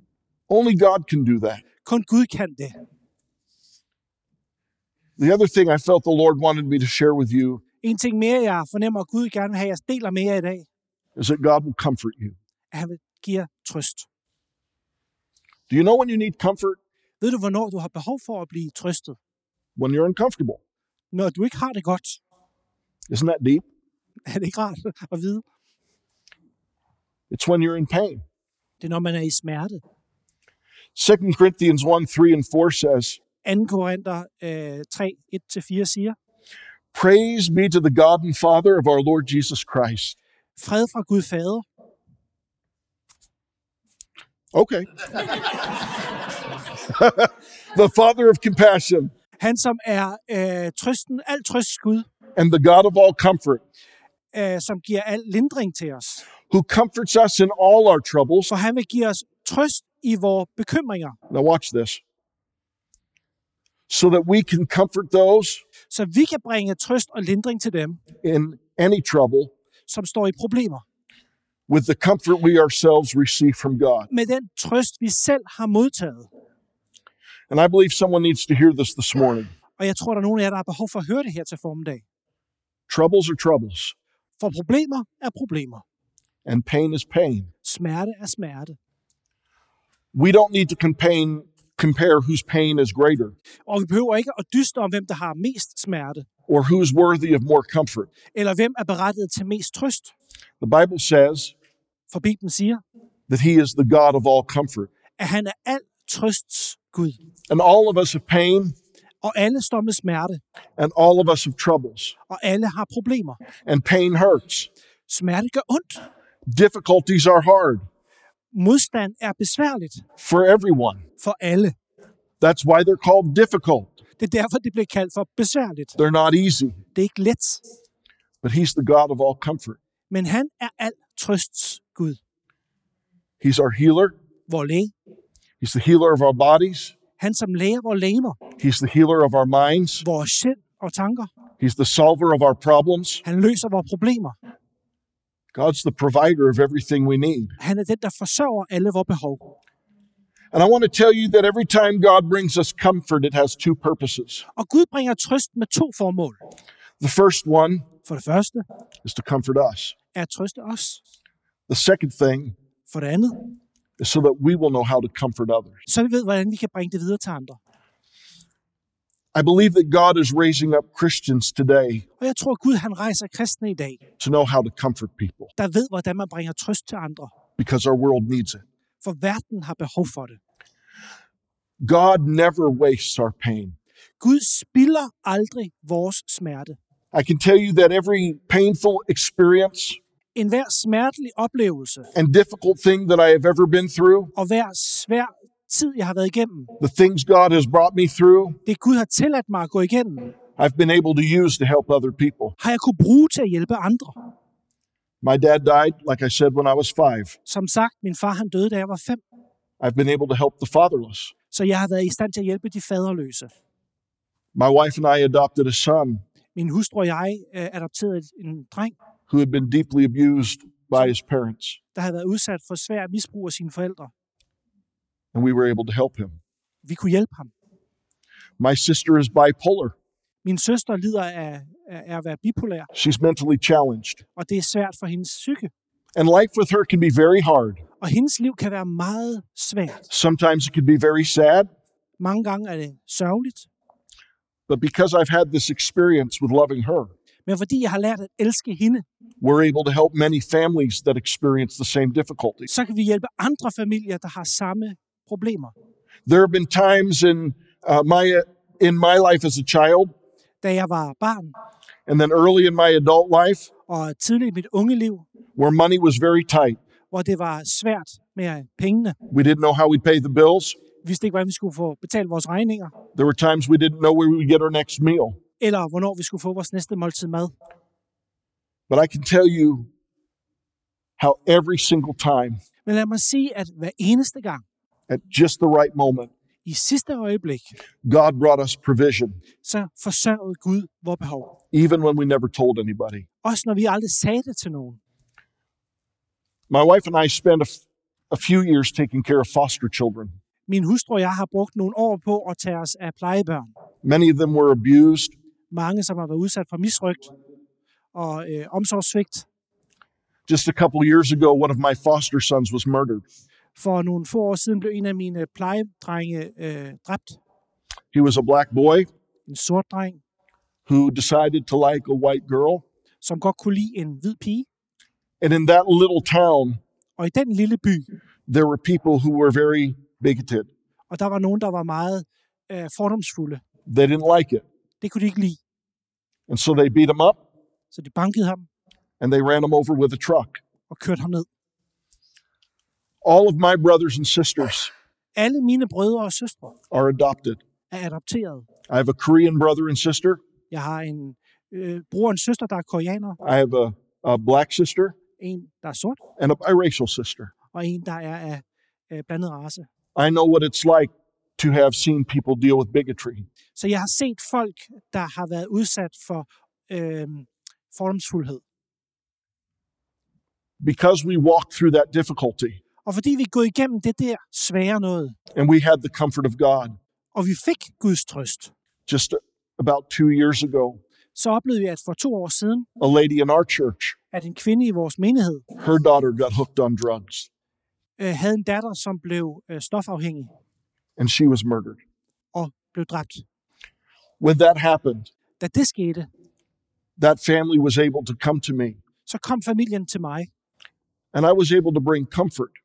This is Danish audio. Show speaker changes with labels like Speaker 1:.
Speaker 1: Only God can do that.
Speaker 2: Kun Gud kan det.
Speaker 1: The other thing I felt the Lord wanted me to share with you
Speaker 2: En ting mere, jeg fornemmer, at Gud gerne vil have, jeg deler med jer i dag,
Speaker 1: is that God will comfort you.
Speaker 2: at han vil give jer trøst.
Speaker 1: Do you know when you need comfort?
Speaker 2: Ved du, hvornår du har behov for at blive trøstet?
Speaker 1: When you're uncomfortable.
Speaker 2: Når du ikke har det godt,
Speaker 1: Isn't that deep?
Speaker 2: er det ikke rart at vide?
Speaker 1: It's when you're in pain.
Speaker 2: Det er, når man er i smerte.
Speaker 1: 2 Corinthians 1 3 and 4 says,
Speaker 2: 2. Korinther øh, 3, 1-4 siger,
Speaker 1: Praise be to the God and Father of our Lord Jesus Christ.
Speaker 2: fred fra Gud Fader.
Speaker 1: Okay. the Father of compassion
Speaker 2: Han, som er øh, trøsten, alt trøst Gud,
Speaker 1: and the God of all comfort,
Speaker 2: øh, som giver al lindring til os.
Speaker 1: who comforts us in all our troubles.
Speaker 2: For han vil give os trøst i vores bekymringer,
Speaker 1: Now, watch this. So that we can comfort those
Speaker 2: så vi kan bringe trøst og lindring til dem,
Speaker 1: in any trouble
Speaker 2: som står i problemer,
Speaker 1: with the comfort we ourselves receive from God.
Speaker 2: med den trøst, vi selv har modtaget.
Speaker 1: And I believe someone needs to hear this this morning.
Speaker 2: Og jeg tror, der er nogen af jer, der har behov for at høre det her til formiddag.
Speaker 1: Troubles are troubles,
Speaker 2: For problemer er problemer.
Speaker 1: and pain is pain.
Speaker 2: Smerte er smerte.
Speaker 1: We don't need to complain, compare whose pain is greater
Speaker 2: Og vi behøver ikke at dyste om, hvem der har mest smerte,
Speaker 1: or who's worthy of more comfort.
Speaker 2: eller hvem er berettiget til mest trøst.
Speaker 1: The Bible says
Speaker 2: For Bibelen siger,
Speaker 1: that He is the God of all comfort.
Speaker 2: at han er al trøsts Gud.
Speaker 1: And all of us have pain,
Speaker 2: Og alle står med smerte,
Speaker 1: and all of us have troubles.
Speaker 2: og alle har problemer.
Speaker 1: And pain hurts.
Speaker 2: Smerte gør ondt.
Speaker 1: Difficulties are hard
Speaker 2: Modstand er besværligt
Speaker 1: for everyone.
Speaker 2: for alle.
Speaker 1: That's why they're called difficult.
Speaker 2: Det er derfor, det bliver kaldt for besværligt.
Speaker 1: They're not easy,
Speaker 2: Det er ikke let,
Speaker 1: but He's the God of all comfort.
Speaker 2: men han er al trøsts Gud.
Speaker 1: He's our healer,
Speaker 2: Vor læge,
Speaker 1: He's the healer of our bodies,
Speaker 2: han som læger vores læmer,
Speaker 1: He's the healer of our minds,
Speaker 2: vores sind og tanker.
Speaker 1: He's the solver of our problems.
Speaker 2: Han løser vores problemer.
Speaker 1: God's the provider of everything we need.
Speaker 2: Han er den, der forsørger alle vores behov.
Speaker 1: And I want to tell you that every time God brings us comfort, it has two purposes.
Speaker 2: Og Gud bringer trøst med to formål.
Speaker 1: The first one
Speaker 2: For det første
Speaker 1: is to comfort us,
Speaker 2: er at trøste os.
Speaker 1: the second thing
Speaker 2: For det andet,
Speaker 1: is so that we will know how to comfort others.
Speaker 2: så vi ved, hvordan vi kan bringe det videre til andre.
Speaker 1: I believe that God is raising up Christians today
Speaker 2: Og jeg tror, Gud han rejser kristne i dag,
Speaker 1: to know how to comfort people
Speaker 2: der ved, hvordan man bringer trøst til andre.
Speaker 1: because our world needs it.
Speaker 2: For verden har behov for det.
Speaker 1: God never wastes our pain.
Speaker 2: Gud spilder aldrig vores smerte.
Speaker 1: I can tell you that every painful experience
Speaker 2: En hver smertelig oplevelse
Speaker 1: and difficult thing that I have ever been through,
Speaker 2: og hver svær tid, jeg har været igennem,
Speaker 1: the things God has brought me through,
Speaker 2: det Gud har tilladt mig at gå igennem,
Speaker 1: I've been able to use to help other people.
Speaker 2: har jeg kunne bruge til at hjælpe andre.
Speaker 1: My dad died, like I said, when I was five.
Speaker 2: Som sagt, min far han døde, da jeg var fem,
Speaker 1: I've been able to help the fatherless.
Speaker 2: så jeg har været i stand til at hjælpe de faderløse.
Speaker 1: My wife and I adopted a son
Speaker 2: Min hustru og jeg øh, adopterede et- en dreng,
Speaker 1: who had been deeply abused by his parents,
Speaker 2: der havde været udsat for svær misbrug af sine forældre.
Speaker 1: and we were able to help him.
Speaker 2: Vi kunne hjælpe ham.
Speaker 1: My sister is bipolar.
Speaker 2: Min søster lider af, af af at være bipolær,
Speaker 1: She's mentally challenged,
Speaker 2: og det er svært for hendes psyke.
Speaker 1: and life with her can be very hard.
Speaker 2: Og hendes liv kan være meget svært.
Speaker 1: Sometimes it can be very sad,
Speaker 2: Mange gange er det sørgeligt,
Speaker 1: but because I've had this experience with loving her,
Speaker 2: men fordi jeg har lært at elske hende,
Speaker 1: we're able to help many families that experience the same difficulties.
Speaker 2: så kan vi hjælpe andre familier, der har samme problemer.
Speaker 1: There have been times in uh, my in my life as a child,
Speaker 2: Da jeg var barn,
Speaker 1: and then early in my adult life,
Speaker 2: og tidligt i mit unge liv,
Speaker 1: where money was very tight.
Speaker 2: hvor det var svært med pengene.
Speaker 1: We didn't know how we'd pay the bills.
Speaker 2: Vi vidste ikke, hvordan vi skulle få betalt vores regninger,
Speaker 1: There were times we didn't know where we would get our next meal.
Speaker 2: eller hvornår vi skulle få vores næste måltid mad.
Speaker 1: But I can tell you how every single time,
Speaker 2: Men lad mig sige, at hver eneste gang,
Speaker 1: at just the right moment,
Speaker 2: i sidste øjeblik,
Speaker 1: God brought us provision,
Speaker 2: så forsørgede Gud vores behov.
Speaker 1: even when we never told anybody.
Speaker 2: Også når vi aldrig sagde det til nogen.
Speaker 1: My wife and I spent a, f- a few years taking care of foster children.
Speaker 2: Min hustru og jeg har brugt nogle år på at tage os af plejebørn.
Speaker 1: Many of them were abused,
Speaker 2: Mange, som har været udsat for misrygt og øh, omsorgssvigt.
Speaker 1: just a couple years ago, one of my foster sons was murdered.
Speaker 2: For nogle få år siden blev en af mine plejedrenge øh, dræbt.
Speaker 1: He was a black boy
Speaker 2: En sort dreng,
Speaker 1: who decided to like a white girl.
Speaker 2: som godt kunne lide en hvid pige.
Speaker 1: And in that little town,
Speaker 2: Og i den lille by,
Speaker 1: there were people who were very bigoted.
Speaker 2: Og der var nogen, der var meget øh, fordomsfulde.
Speaker 1: They didn't like it.
Speaker 2: Det kunne de ikke lide.
Speaker 1: And so they beat him up
Speaker 2: Så de bankede ham
Speaker 1: and they ran him over with a truck.
Speaker 2: og kørte ham ned.
Speaker 1: All of my brothers and sisters
Speaker 2: Alle mine brødre og søstre
Speaker 1: are adopted.
Speaker 2: er adopteret.
Speaker 1: I have a Korean brother and sister.
Speaker 2: Jeg har en øh, bror og en søster, der er koreaner.
Speaker 1: I have a, a black sister
Speaker 2: En, der er sort,
Speaker 1: and a biracial sister.
Speaker 2: og en, der er af øh, blandet race.
Speaker 1: I know what it's like to have seen people deal with bigotry.
Speaker 2: Så jeg har set folk, der har været udsat for øh, fordomsfuldhed.
Speaker 1: Because we walked through that difficulty
Speaker 2: Og fordi vi er gået igennem det der svære noget,
Speaker 1: and we had the comfort of God
Speaker 2: og vi fik Guds trøst,
Speaker 1: just about two years ago,
Speaker 2: så oplevede vi, at for to år siden,
Speaker 1: a lady in our church,
Speaker 2: at en kvinde i vores menighed
Speaker 1: her daughter got hooked on drugs
Speaker 2: øh, havde en datter, som blev øh, stofafhængig
Speaker 1: and she was murdered.
Speaker 2: og blev dræbt.
Speaker 1: When that happened,
Speaker 2: Da det skete,
Speaker 1: that family was able to come to me
Speaker 2: så kom familien til mig,
Speaker 1: and I was able to bring comfort,